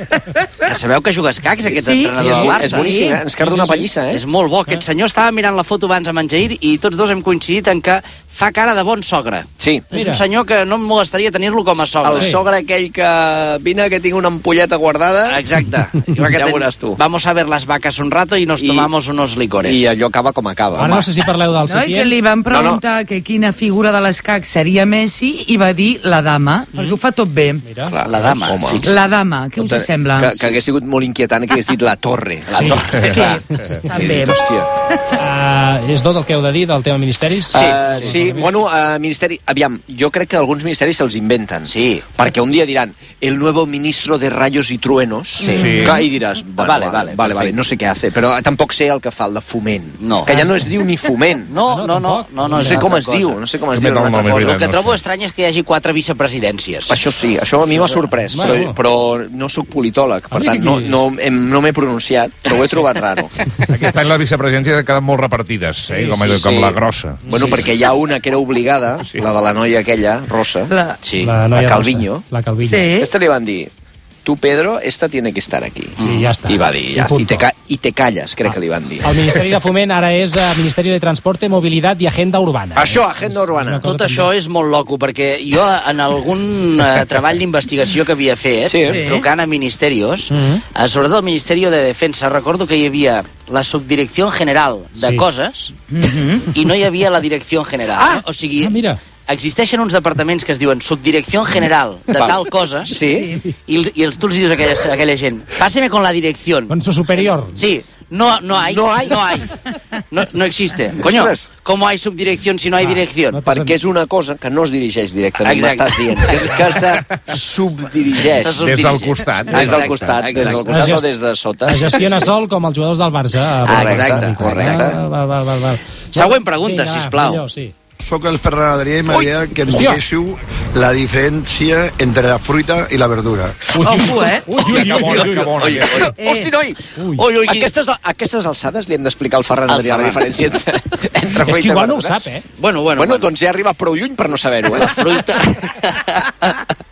que sabeu que juga a escacs, aquest Sí, entrenador sí, del bo- Barça. és boníssim, eh? ens carda una Sí, sí, sí. pallissa, eh? És molt bo. Aquest senyor estava mirant la foto abans amb en Jair i tots dos hem coincidit en que fa cara de bon sogre. Sí. És Mira. un senyor que no em molestaria tenir-lo com a El sogre. Sí. sogre aquell que vine que tinc una ampolleta guardada Exacte. Jo crec que Ja ten- veuràs tu. Vamos a ver las vacas un rato y nos I- tomamos unos licores. i allò acaba com acaba. Ara no sé si parleu del No, i que Setién. li van preguntar que quina figura de l'escac seria Messi i va dir la dama, Mm. perquè ho fa tot bé. Mira. Clar, La dama, home. fixa't. La dama, què us Que- sembla? Tota- Que, que hagués sigut molt inquietant que hagués dit la torre. La Sí. torre. Sí, clar. també. He dit, Hòstia. Uh, és tot el que heu de dir del tema ministeris? Sí, uh, sí. bueno, uh, ministeri... Aviam, jo crec que alguns ministeris se'ls inventen. Sí. Perquè un dia diran, el nuevo ministro de rayos y truenos. Sí. Sí. Clar, I diràs, bueno, Vale, vale, vale, vale, vale, vale, no sé què hace, però tampoc sé el que fa el de foment. No. Que ja no es diu ni foment. No, no, no. tampoc. No, no, Ah, No és sé una com altra es cosa. diu, no sé com es També diu. no, una no, altra no, cosa. El que no. trobo estrany és que hi hagi quatre vicepresidències. Això sí, això a mi m'ha sorprès, però, Bueno. però no sóc politòleg, per A mi tant què no, dius? no, em- no m'he pronunciat, però ho he trobat raro. Aquest any les vicepresidències han quedat molt repartides, eh? com, sí, sí, com sí. la grossa. Bueno, Sí, perquè sí, hi ha una que era obligada, la de la noia aquella, rossa. La... Sí. La, noia la Calviño. rossa, La Calviño. Sí. Esta li van dir, tu, Pedro, esta tiene que estar aquí. I ja està. I va dir, I ja, i, te, punto. Ah, ca i te calles, crec que li van dir. El Ministeri de Foment ara és eh, Ministeri de Transporte, Mobilitat i Agenda Urbana. Això, És- agenda és una urbana. cosa Tot això és molt loco, perquè jo en algun eh, treball d'investigació que havia fet, eh, Sí. trucant a ministerios, Mhm. eh, sobretot al Ministeri de Defensa, recordo que hi havia la Subdirecció General de Sí. Coses Mhm. i no hi havia la Direcció General. Ah! O sigui, Ah, mira. existeixen uns departaments que es diuen Subdirecció General de Val. tal cosa Sí. i, el- i els, tu els dius a aquella, a aquella gent, páseme con la direcció. Con su doncs superior. Sí, no, no hay, no hay, no hay. No, no existe. Coño, Ostres. ¿cómo hay subdirección si no hay dirección? no Perquè és una cosa que no es dirigeix directament, Exacte. m'estàs dient. És que se subdirigeix. Se Des del subdirigeix. costat. Des del Exacte, costat, des del exacte. costat La no gest- des de sota. Es gestiona sol com els jugadors del Barça. eh, Ah, exacte, correcte. Ah, va, va, va, va. Següent pregunta, va, sisplau. millor, sí. Sóc el Ferran Adrià i m'agradaria que ens Hòstia. diguéssiu la diferència entre la fruita i la verdura. Ojo, eh? Ui, que bona, que bona. Oi, oi. Eh. Hosti, noi! Ui. Oi, oi, aquestes, aquestes alçades li hem d'explicar al Ferran Al Adrià la Ferran. diferència entre, entre És que fruita i igual no ho verdura. sap, eh? Bueno, bueno, Bueno, doncs ja ha arribat prou lluny per no saber-ho, eh? fruita...